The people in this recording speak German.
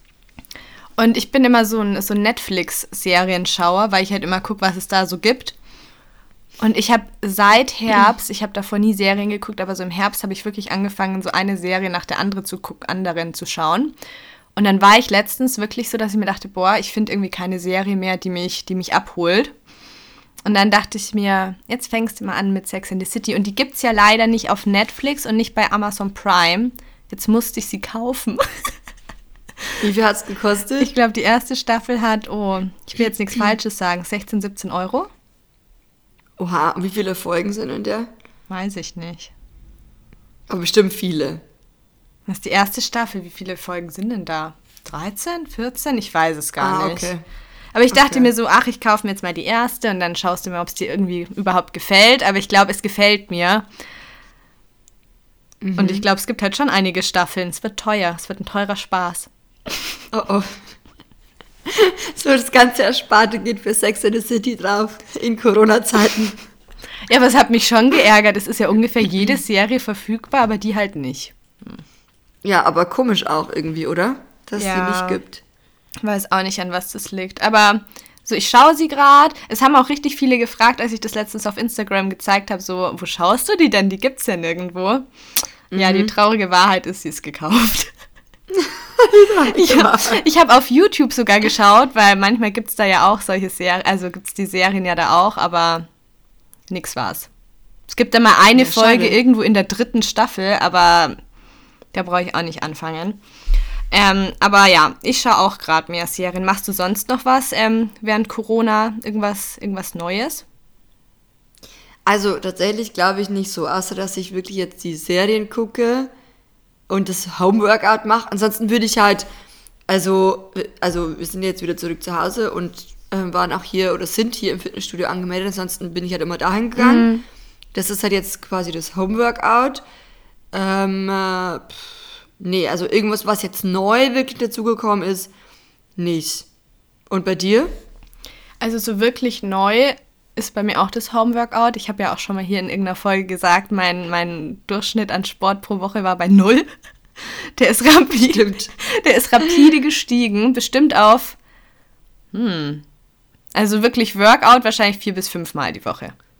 Und ich bin immer so ein, so ein Netflix-Serienschauer, weil ich halt immer gucke, was es da so gibt. Und ich habe seit Herbst, ich habe davor nie Serien geguckt, aber so im Herbst habe ich wirklich angefangen, so eine Serie nach der andere zu anderen zu schauen. Und dann war ich letztens wirklich so, dass ich mir dachte, boah, ich finde irgendwie keine Serie mehr, die mich, die mich abholt. Und dann dachte ich mir, jetzt fängst du mal an mit Sex in the City. Und die gibt es ja leider nicht auf Netflix und nicht bei Amazon Prime. Jetzt musste ich sie kaufen. Wie viel hat es gekostet? Ich glaube, die erste Staffel hat, oh, ich will jetzt nichts Falsches sagen, 16, 17 Euro. Oha, und wie viele Folgen sind in der? Weiß ich nicht. Aber bestimmt viele. Das ist die erste Staffel. Wie viele Folgen sind denn da? 13, 14? Ich weiß es gar ah, nicht. Okay. Aber ich dachte okay. mir so, ach, ich kaufe mir jetzt mal die erste und dann schaust du mir, ob es dir irgendwie überhaupt gefällt. Aber ich glaube, es gefällt mir. Mhm. Und ich glaube, es gibt halt schon einige Staffeln. Es wird teuer. Es wird ein teurer Spaß. Oh oh. so das ganze Ersparte geht für Sex in the City drauf in Corona-Zeiten. Ja, aber es hat mich schon geärgert. Es ist ja ungefähr jede Serie verfügbar, aber die halt nicht. Ja, aber komisch auch irgendwie, oder? Dass ja, sie nicht gibt. Ich weiß auch nicht, an was das liegt. Aber so, ich schaue sie gerade. Es haben auch richtig viele gefragt, als ich das letztens auf Instagram gezeigt habe, so, wo schaust du die denn? Die gibt's ja nirgendwo. Ja, die traurige Wahrheit ist, sie ist gekauft. Ich habe hab auf YouTube sogar geschaut, weil manchmal gibt es da ja auch solche Serien, also gibt es die Serien ja da auch, aber nix war's. Es gibt da mal eine ja, Folge irgendwo in der dritten Staffel, aber da brauche ich auch nicht anfangen. Ähm, aber ja, ich schaue auch gerade mehr Serien. Machst du sonst noch was ähm, während Corona? Irgendwas, irgendwas Neues? Also tatsächlich glaube ich nicht so, außer dass ich wirklich jetzt die Serien gucke und das Homeworkout mache. Ansonsten würde ich halt, also, also wir sind jetzt wieder zurück zu Hause und äh, waren auch hier oder sind hier im Fitnessstudio angemeldet. Ansonsten bin ich halt immer dahin gegangen. Mhm. Das ist halt jetzt quasi das Homeworkout. Ähm, äh, nee, also irgendwas, was jetzt neu wirklich dazugekommen ist, nicht. Und bei dir? Also so wirklich neu ist bei mir auch das Homeworkout. Ich habe ja auch schon mal hier in irgendeiner Folge gesagt, mein, mein Durchschnitt an Sport pro Woche war bei null. Der ist rapide, der ist rapide gestiegen, bestimmt auf, hm, also wirklich Workout wahrscheinlich vier bis fünf Mal die Woche.